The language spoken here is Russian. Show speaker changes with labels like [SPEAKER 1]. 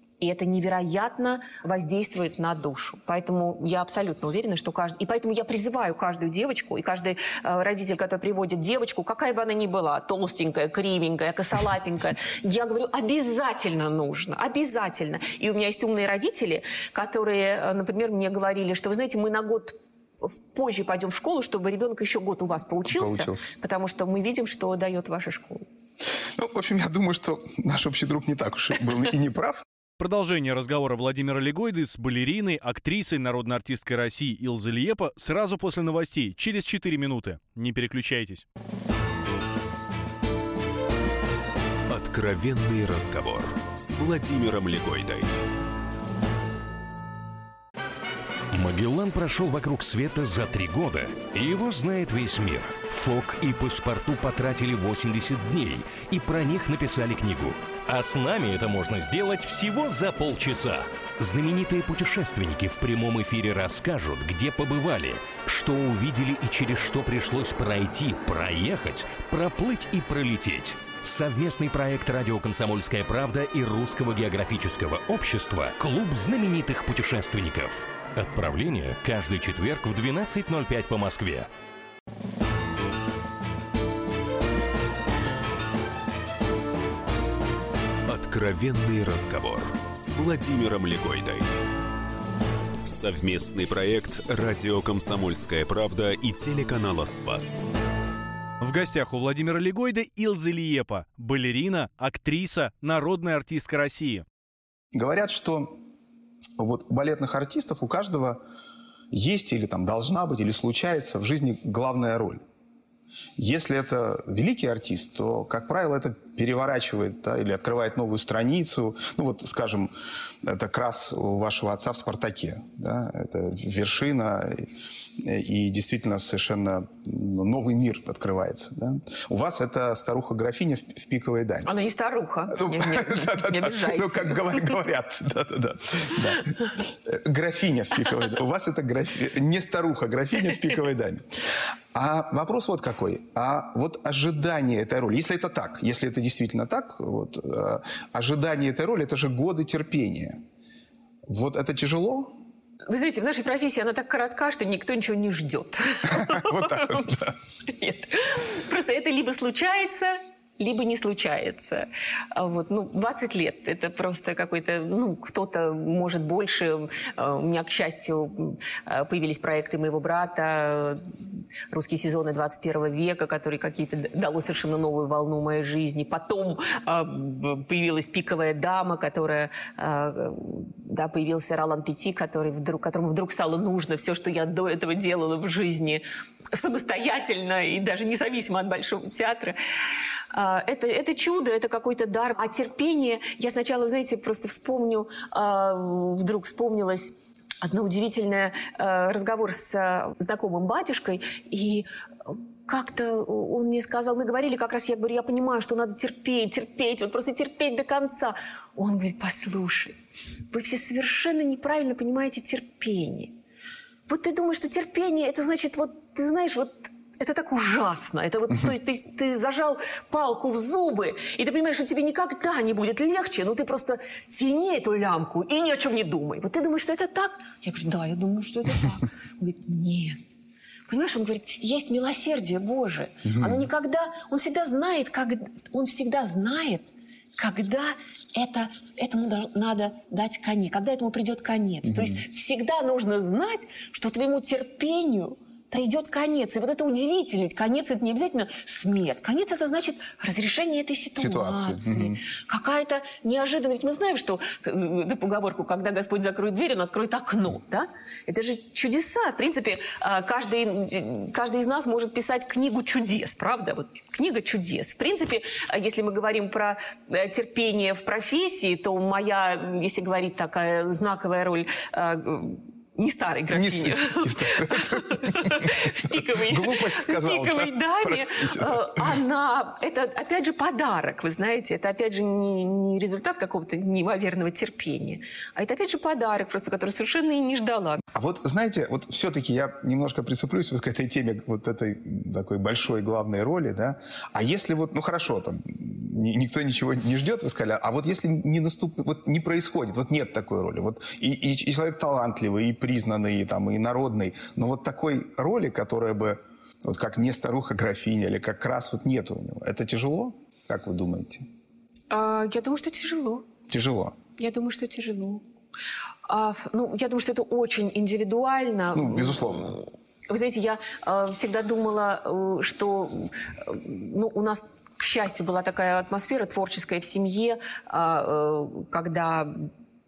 [SPEAKER 1] И это невероятно воздействует на душу. Поэтому я абсолютно уверена, что каждый... И поэтому я призываю каждую девочку и каждый э, родитель, который приводит девочку, какая бы она ни была, толстенькая, кривенькая, косолапенькая, я говорю, обязательно нужно, обязательно. И у меня есть умные родители, которые, э, например, мне говорили, что, вы знаете, мы на год позже пойдем в школу, чтобы ребенок еще год у вас поучился, поучился. потому что мы видим, что дает ваша школа.
[SPEAKER 2] Ну, в общем, я думаю, что наш общий друг не так уж был и не прав.
[SPEAKER 3] Продолжение разговора Владимира Легойды с балериной, актрисой, народной артисткой России Илза Лиепа сразу после новостей, через 4 минуты. Не переключайтесь.
[SPEAKER 4] Откровенный разговор с Владимиром Легойдой.
[SPEAKER 5] Магеллан прошел вокруг света за три года, и его знает весь мир. Фок и паспорту потратили 80 дней, и про них написали книгу – а с нами это можно сделать всего за полчаса. Знаменитые путешественники в прямом эфире расскажут, где побывали, что увидели и через что пришлось пройти, проехать, проплыть и пролететь. Совместный проект «Радио Комсомольская правда» и Русского географического общества «Клуб знаменитых путешественников». Отправление каждый четверг в 12.05 по Москве.
[SPEAKER 4] Откровенный разговор с Владимиром Легойдой. Совместный проект «Радио Комсомольская правда» и телеканала «Спас».
[SPEAKER 3] В гостях у Владимира Легойда Илза Лиепа, балерина, актриса, народная артистка России.
[SPEAKER 2] Говорят, что вот балетных артистов у каждого есть или там должна быть, или случается в жизни главная роль. Если это великий артист, то, как правило, это переворачивает да, или открывает новую страницу. Ну вот, скажем, это как раз у вашего отца в «Спартаке». Да? Это вершина и действительно совершенно новый мир открывается. Да? У вас это старуха-графиня в, пиковой даме.
[SPEAKER 1] Она не старуха, ну, не, не, не.
[SPEAKER 2] Ну, как говорят. Да-да-да. Графиня в пиковой даме. У вас это не старуха, графиня в пиковой даме. А вопрос вот какой. А вот ожидание этой роли, если это так, если это действительно так, вот, э, ожидание этой роли – это же годы терпения. Вот это тяжело?
[SPEAKER 1] Вы знаете, в нашей профессии она так коротка, что никто ничего не ждет. Вот так вот, Нет. Просто это либо случается, либо не случается. А вот, ну, 20 лет – это просто какой-то, ну, кто-то может больше. А, у меня, к счастью, а, появились проекты моего брата, русские сезоны 21 века, которые какие-то дало совершенно новую волну моей жизни. Потом появилась «Пиковая дама», которая, да, появился Ролан Пяти, который вдруг, которому вдруг стало нужно все, что я до этого делала в жизни самостоятельно и даже независимо от Большого театра. А, это, это чудо, это какой-то дар. А терпение, я сначала, знаете, просто вспомню, а, вдруг вспомнилось одно удивительное а, разговор с знакомым батюшкой, и как-то он мне сказал, мы говорили как раз, я говорю, я понимаю, что надо терпеть, терпеть, вот просто терпеть до конца. Он говорит, послушай, вы все совершенно неправильно понимаете терпение. Вот ты думаешь, что терпение, это значит, вот, ты знаешь, вот это так ужасно. Это вот, то есть ты, ты зажал палку в зубы, и ты понимаешь, что тебе никогда не будет легче, но ты просто тяни эту лямку и ни о чем не думай. Вот ты думаешь, что это так? Я говорю, да, я думаю, что это так. Он говорит, нет. Понимаешь, он говорит, есть милосердие Божие. Оно никогда, он всегда знает, как, он всегда знает, когда это, этому надо дать конец, когда этому придет конец. То есть всегда нужно знать, что твоему терпению – придет конец. И вот это удивительно. Ведь конец – это не обязательно смерть. Конец – это значит разрешение этой ситуации. ситуации. Угу. Какая-то неожиданность. Ведь мы знаем, что, на поговорку, когда Господь закроет дверь, Он откроет окно. Да? Это же чудеса. В принципе, а, каждый, каждый из нас может писать книгу чудес, правда? Вот книга чудес. В принципе, а, если мы говорим про э, терпение в профессии, то моя, если говорить такая знаковая роль а, не старой графине. В пиковой,
[SPEAKER 2] Глупость сказал.
[SPEAKER 1] пиковой даме. Э, она, это опять же подарок, вы знаете, это опять же не, не результат какого-то неимоверного терпения, а это опять же подарок, просто который совершенно и не ждала.
[SPEAKER 2] А вот, знаете, вот все-таки я немножко прицеплюсь вот к этой теме, вот этой такой большой главной роли, да. А если вот, ну хорошо, там, никто ничего не ждет, вы сказали, а вот если не наступ, вот не происходит, вот нет такой роли, вот и, и, и человек талантливый, и признанный, там, и народный, но вот такой роли, которая бы, вот как не старуха графиня, или как раз вот нет у него, это тяжело, как вы думаете?
[SPEAKER 1] А, я думаю, что тяжело.
[SPEAKER 2] Тяжело.
[SPEAKER 1] Я думаю, что тяжело. А, ну, я думаю, что это очень индивидуально.
[SPEAKER 2] Ну, безусловно.
[SPEAKER 1] Вы знаете, я э, всегда думала, э, что э, ну, у нас, к счастью, была такая атмосфера творческая в семье, э, когда